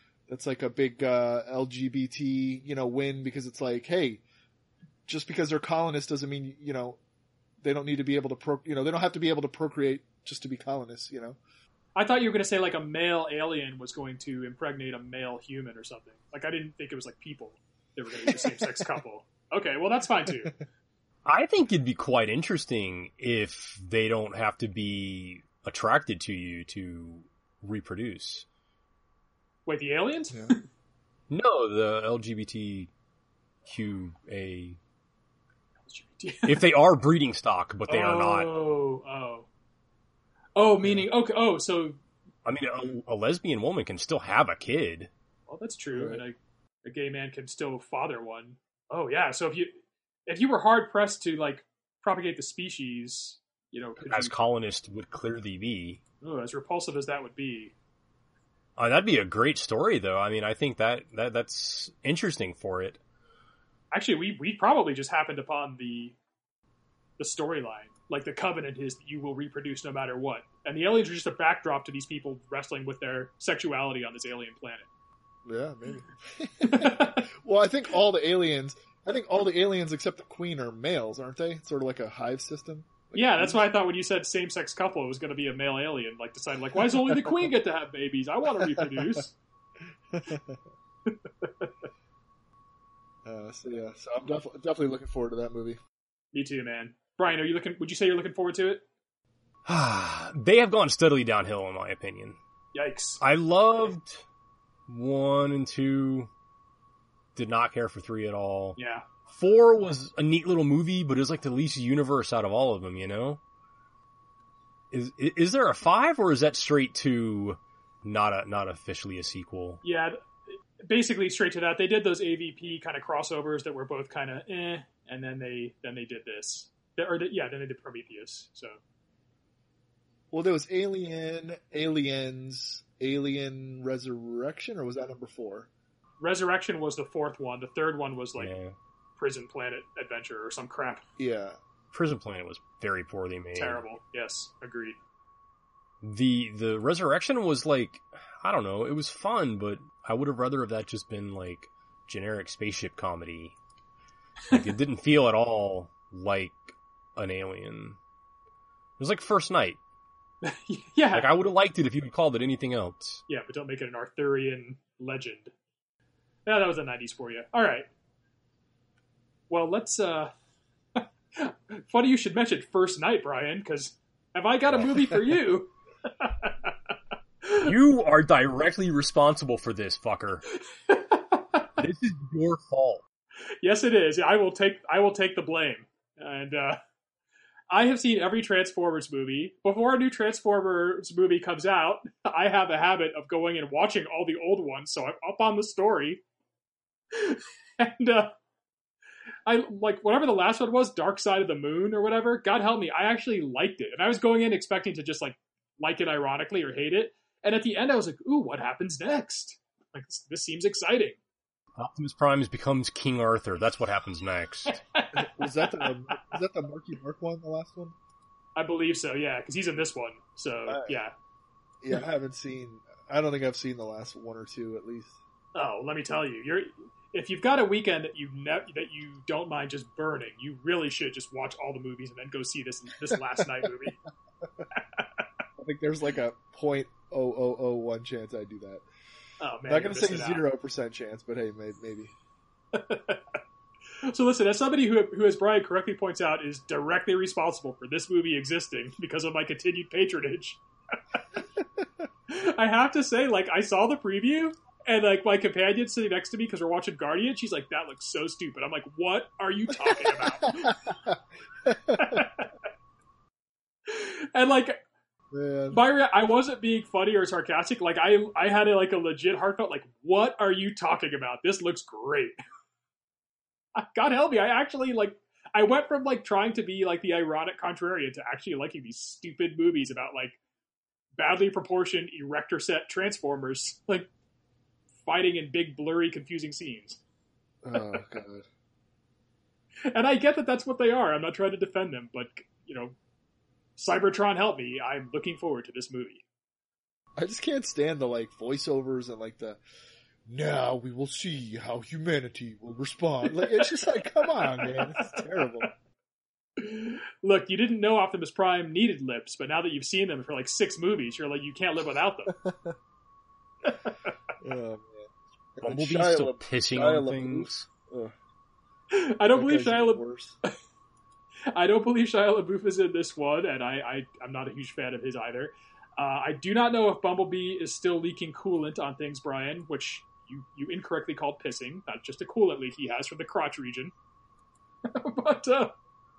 that's like a big uh, LGBT, you know, win because it's like, hey, just because they're colonists doesn't mean you know they don't need to be able to pro. You know, they don't have to be able to procreate just to be colonists. You know. I thought you were going to say like a male alien was going to impregnate a male human or something. Like I didn't think it was like people. They were going to be the same sex couple. Okay, well that's fine too. I think it'd be quite interesting if they don't have to be attracted to you to reproduce. Wait, the aliens? Yeah. No, the LGBTQA. if they are breeding stock, but they oh, are not. Oh, oh, meaning okay. Oh, so I mean, a, a lesbian woman can still have a kid. well, that's true, Right. and a, a gay man can still father one. Oh, yeah. So if you if you were hard pressed to like propagate the species, you know, As you- colonists would clearly be. oh, as repulsive as that would be, Uh, that'd be a great story, though. I mean, I think that, that that's interesting for it. Actually, we we probably just happened upon the the storyline. Like the covenant is that you will reproduce no matter what, and the aliens are just a backdrop to these people wrestling with their sexuality on this alien planet. Yeah, maybe. well, I think all the aliens, I think all the aliens except the queen are males, aren't they? Sort of like a hive system. Like Yeah, that's why I thought when you said same sex couple, it was going to be a male alien. Like, decided, like, why does only the queen get to have babies? I want to reproduce. Uh, so yeah, so I'm def- definitely looking forward to that movie. Me too, man. Brian, are you looking? Would you say you're looking forward to it? they have gone steadily downhill, in my opinion. Yikes! I loved one and two. Did not care for three at all. Yeah, Four was a neat little movie, but it was like the least universe out of all of them. You know, is is there a five or is that straight to not a not officially a sequel? yeah. Basically, straight to that. They did those AVP kind of crossovers that were both kind of eh, and then they then they did this. They- Or they, yeah, then they did Prometheus. So Well, there was Alien, Aliens, Alien Resurrection, or was that number four? Resurrection was the fourth one. The third one was like yeah. Prison Planet Adventure or some crap. Yeah, Prison Planet was very poorly made. Terrible. Yes, agreed. The the resurrection was like I don't know, it was fun, but I would have rather have that just been like generic spaceship comedy. Like it didn't feel at all like an alien. It was like First Knight. yeah, Like I would have liked it if you had called it anything else. Yeah, but don't make it an Arthurian legend. Yeah, that was the '90s for you. All right. Well, let's. uh Funny you should mention First Knight, Brian, because have I got a movie for you? You are directly responsible for this, fucker. This is your fault. yes, it is. I will take. I will take the blame. And uh I have seen every Transformers movie. Before a new Transformers movie comes out, I have a habit of going and watching all the old ones, so I'm up on the story. and uh I like whatever the last one was, Dark Side of the Moon or whatever. God help me, I actually liked it, and I was going in expecting to just like like it ironically or hate it. And at the end, I was like, "Ooh, what happens next? Like this, this seems exciting." Optimus Prime becomes King Arthur. That's what happens next. was that the was that the Marky Mark one, the last one? I believe so, yeah, because he's in this one. So Uh, yeah. Yeah, I haven't seen. I don't think I've seen the last one or two at least. Oh, let me tell you, you're if you've got a weekend that you ne- that you don't mind just burning, you really should just watch all the movies and then go see this this Last Knight movie. I think there's like a point oh oh oh one chance I do that. Oh man, Not you're gonna say zero percent chance, but hey, may- maybe. So listen, as somebody who, who, as Brian correctly points out, is directly responsible for this movie existing because of my continued patronage, I have to say, like, I saw the preview and like my companion sitting next to me because we're watching Guardian, she's like, "That looks so stupid." I'm like, "What are you talking about?" and like, Man, my rea- I wasn't being funny or sarcastic. Like, I I had a, like a legit heartfelt like, "What are you talking about? This looks great." Ah, god help me, I actually like. I went from like trying to be like the ironic contrarian to actually liking these stupid movies about like badly proportioned erector set transformers like fighting in big blurry confusing scenes. oh god. And I get that that's what they are. I'm not trying to defend them, but you know, Cybertron help me. I'm looking forward to this movie. I just can't stand the like voiceovers and like the now we will see how humanity will respond. Like it's just like, come on, man, it's terrible. Look, you didn't know Optimus Prime needed lips, but now that you've seen them for like six movies, you're like you can't live without them. Oh man. And Bumblebee's Shia still pissing Shia on LaBeouf. things. Ugh, I don't that believe guy's Shia the La- worst. I don't believe Shia LaBeouf is in this one, and I, I I'm not a huge fan of his either. Uh, I do not know if Bumblebee is still leaking coolant on things, Brian, which you, you incorrectly called pissing. That's just a coolant leak he has from the crotch region. but uh,